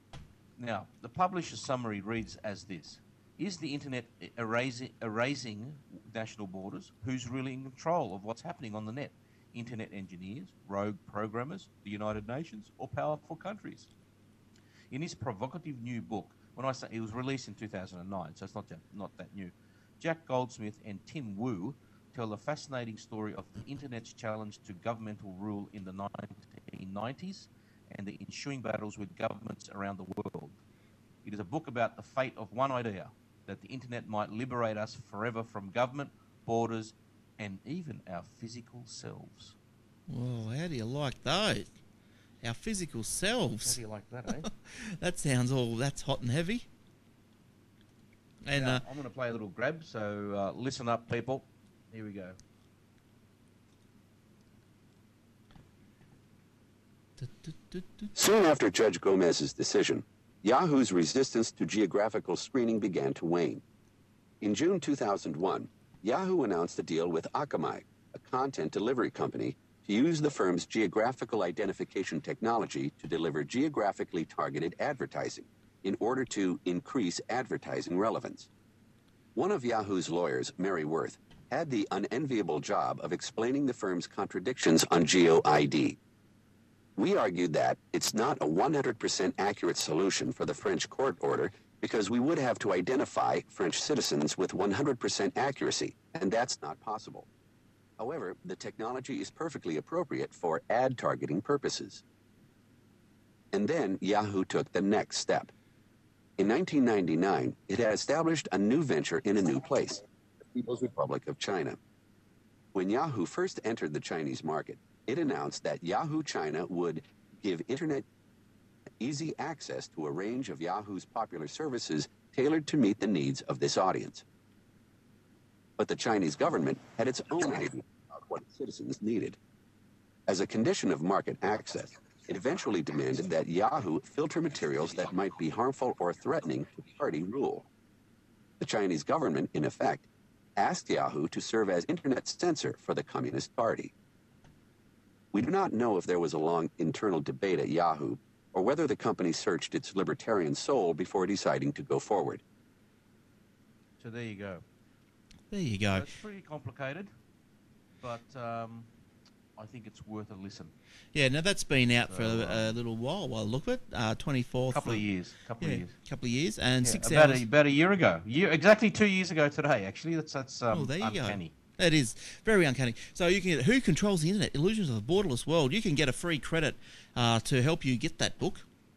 Now, the publisher's summary reads as this Is the internet erasing, erasing national borders? Who's really in control of what's happening on the net? Internet engineers, rogue programmers, the United Nations, or powerful countries? In his provocative new book, when I say it was released in 2009, so it's not not that new, Jack Goldsmith and Tim Wu tell the fascinating story of the internet's challenge to governmental rule in the 1990s and the ensuing battles with governments around the world. It is a book about the fate of one idea that the internet might liberate us forever from government, borders, and even our physical selves. Whoa, how do you like those? Our physical How selves. do you like that, eh? that sounds all. That's hot and heavy. And Now, uh, I'm going to play a little grab, so uh, listen up, people. Here we go. Soon after Judge Gomez's decision, Yahoo's resistance to geographical screening began to wane. In June 2001, Yahoo announced a deal with Akamai, a content delivery company, to use the firm's geographical identification technology to deliver geographically targeted advertising in order to increase advertising relevance. One of Yahoo's lawyers, Mary Wirth, had the unenviable job of explaining the firm's contradictions on GeoID. We argued that it's not a 100% accurate solution for the French court order because we would have to identify French citizens with 100% accuracy, and that's not possible. However, the technology is perfectly appropriate for ad targeting purposes. And then Yahoo took the next step. In 1999, it had established a new venture in a new place, the People's Republic of China. When Yahoo first entered the Chinese market, it announced that Yahoo China would give Internet easy access to a range of Yahoo's popular services tailored to meet the needs of this audience. But the Chinese government had its own idea about what citizens needed. As a condition of market access, it eventually demanded that Yahoo filter materials that might be harmful or threatening to party rule. The Chinese government, in effect, asked Yahoo to serve as internet censor for the Communist Party. We do not know if there was a long internal debate at Yahoo or whether the company searched its libertarian soul before deciding to go forward. So there you go. There you So go. it's pretty complicated, but um, I think it's worth a listen. Yeah, now that's been out for a, a little while. Well, look at uh, twenty A couple of years. couple Yeah, of years. couple of years, and Yeah, six about hours. a, about a year ago. Year exactly two years ago today. Actually, that's that's um, oh, there you uncanny. go. It is very uncanny. So you can get Who Controls the Internet? Illusions of the Borderless World. You can get a free credit uh, to help you get that book.